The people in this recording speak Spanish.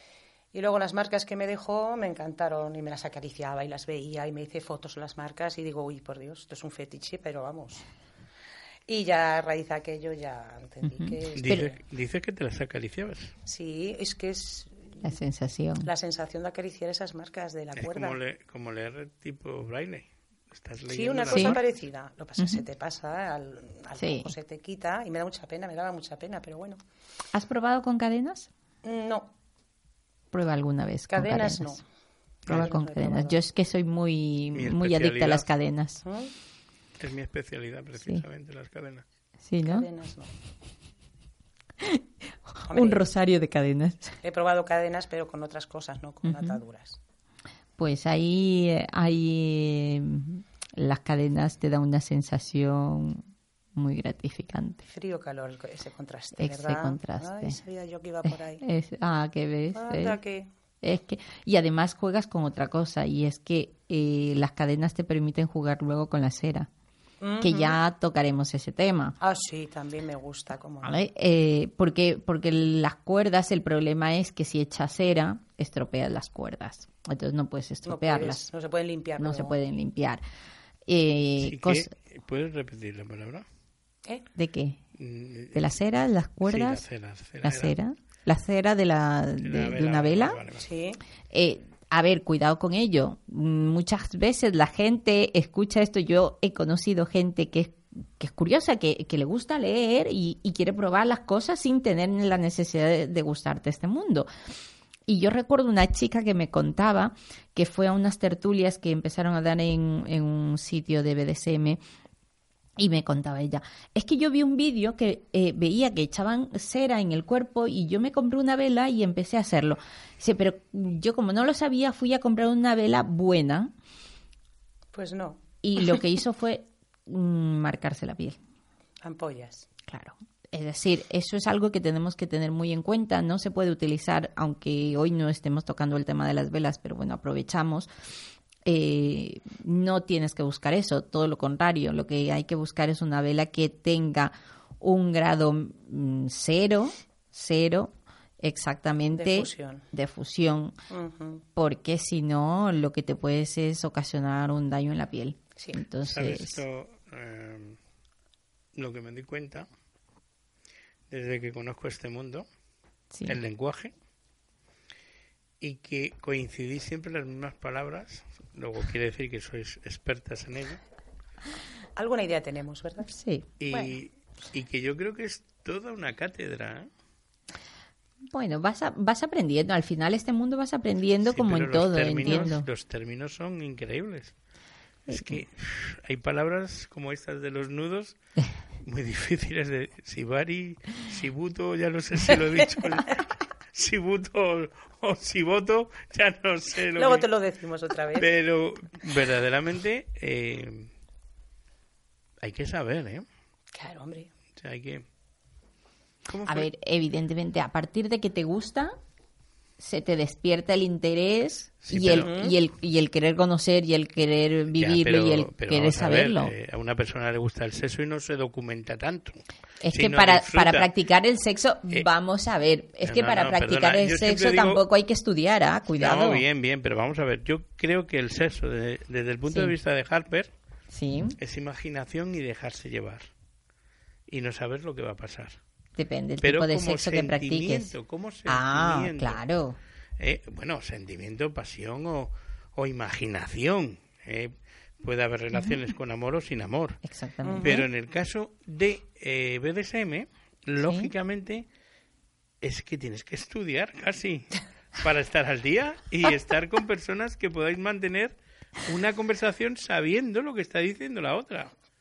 Y luego las marcas que me dejó me encantaron y me las acariciaba y las veía y me hice fotos de las marcas y digo, uy, por Dios, esto es un fetiche, pero vamos. Y ya a raíz de aquello ya entendí que... Dices dice que te las acariciabas. Sí, es que es La sensación. la sensación de acariciar esas marcas de la Es cuerda. como, le- como leer tipo braille. Estás Sí, leyendo una la- cosa Sí. parecida. Lo que pasa es que se te pasa, al, al Sí. poco se te quita y me da mucha pena, me daba mucha pena, pero bueno. ¿Has probado con cadenas? No, Prueba alguna vez. con cadenas no. Prueba Cadenas con no he cadenas. probado. Yo es que soy muy, Mi muy adicta a las especialidad. cadenas. ¿Mm? Es mi especialidad, precisamente, las cadenas. Sí, ¿no? Cadenas no. Un Hombre, rosario de cadenas. He probado cadenas, pero con otras cosas, no con ataduras. Pues ahí, eh, ahí eh, las cadenas te dan una sensación muy gratificante. Frío, calor, ese contraste, Ese ¿verdad? contraste. Ay, sabía yo que iba por ahí. Es, ah, que ves. Anda, eh. que- Es que, y además juegas con otra cosa, y es que eh, las cadenas te permiten jugar luego con la cera, que ya tocaremos ese tema. Ah, sí, también me gusta. Como no. ¿vale? Eh, porque, porque las cuerdas, el problema es que si echas cera, estropeas las cuerdas. Entonces no puedes No, estropearlas, puedes, no se pueden limpiar. no, se luego. pueden limpiar. Eh, Así cos- que, ¿Puedes repetir la palabra? ¿Eh? ¿De qué? Mm, ¿De la cera, las cuerdas? Sí, la cera, cera la era- cera. La cera de, la, de, era de una vela. vale, vale. Sí, Eh, a ver, cuidado con ello. Mm, Muchas veces la gente escucha esto. Yo he conocido gente que es, que es curiosa, que, que le gusta leer y, y quiere probar las cosas sin tener la necesidad de, de gustarte este mundo. Y yo recuerdo una chica que me contaba que fue a unas tertulias que empezaron a dar en, en un sitio de BDSM Y me contaba ella, es que yo vi un vídeo que eh, veía que echaban cera en el cuerpo y yo me compré una vela y empecé a hacerlo. Dice, pero yo como no lo sabía, fui a comprar una vela buena Pues no, y lo que hizo fue mm, marcarse la piel. ampollas. Claro. Es decir, eso es algo que tenemos que tener muy en cuenta. No se puede utilizar, aunque hoy no estemos tocando el tema de las velas, pero bueno, aprovechamos. Eh, no tienes que buscar eso, todo lo contrario. Lo que hay que buscar es una vela que tenga un grado mm, cero, cero, exactamente, De fusión. de fusión, Ujú. porque si no, lo que te puedes es ocasionar un daño en la piel. Sí. Entonces, ¿Sabes esto? Eh, lo que me di cuenta desde que conozco este mundo, sí. el lenguaje, y que coincidís siempre las mismas palabras, luego quiere decir que sois expertas en ello, Alguna idea tenemos, ¿verdad? sí. y, y que yo creo que es toda una cátedra. ¿eh? Bueno, vas, a- vas aprendiendo. Al final este mundo vas aprendiendo Sí, como pero en los todo, términos- entiendo. Eh, Los términos son increíbles. Es que hay palabras como estas de los nudos muy difíciles de Sibari, Sibuto, ya no sé si lo he dicho. Sibuto o, o Siboto, ya no sé lo Luego que- te lo decimos otra vez. Pero verdaderamente eh, hay que saber, ¿eh? Claro, hombre. O sea, hay que... ¿Cómo A fue? ver, evidentemente, a partir de que te gusta, se te despierta el interés Sí, y, el, pero- y, el, y el querer conocer y el querer Ya, vivirlo pero- y el pero querer vamos a ver, saberlo. eh, a una persona le gusta el sexo y no se documenta tanto. es Si que no para, disfruta. para practicar el sexo, Eh, vamos a ver, es no, que no, para no, practicar perdona, el yo siempre sexo digo- tampoco hay que estudiar, ah, cuidado. No, bien, bien, pero vamos a ver. Yo creo que el sexo, de- desde el Sí. punto de vista de Harper, Sí, es imaginación y dejarse llevar. Y no saber lo que va a pasar. depende del Pero tipo de como sexo que practiques. sentimiento, como Ah, sentimiento. claro. Eh, bueno, sentimiento, pasión o, o imaginación. eh. puede haber relaciones con amor o sin amor. Exactamente. Pero en el caso de eh, BDSM, lógicamente es que tienes que estudiar casi para estar al día y estar con personas que podáis mantener una conversación sabiendo lo que está diciendo la otra.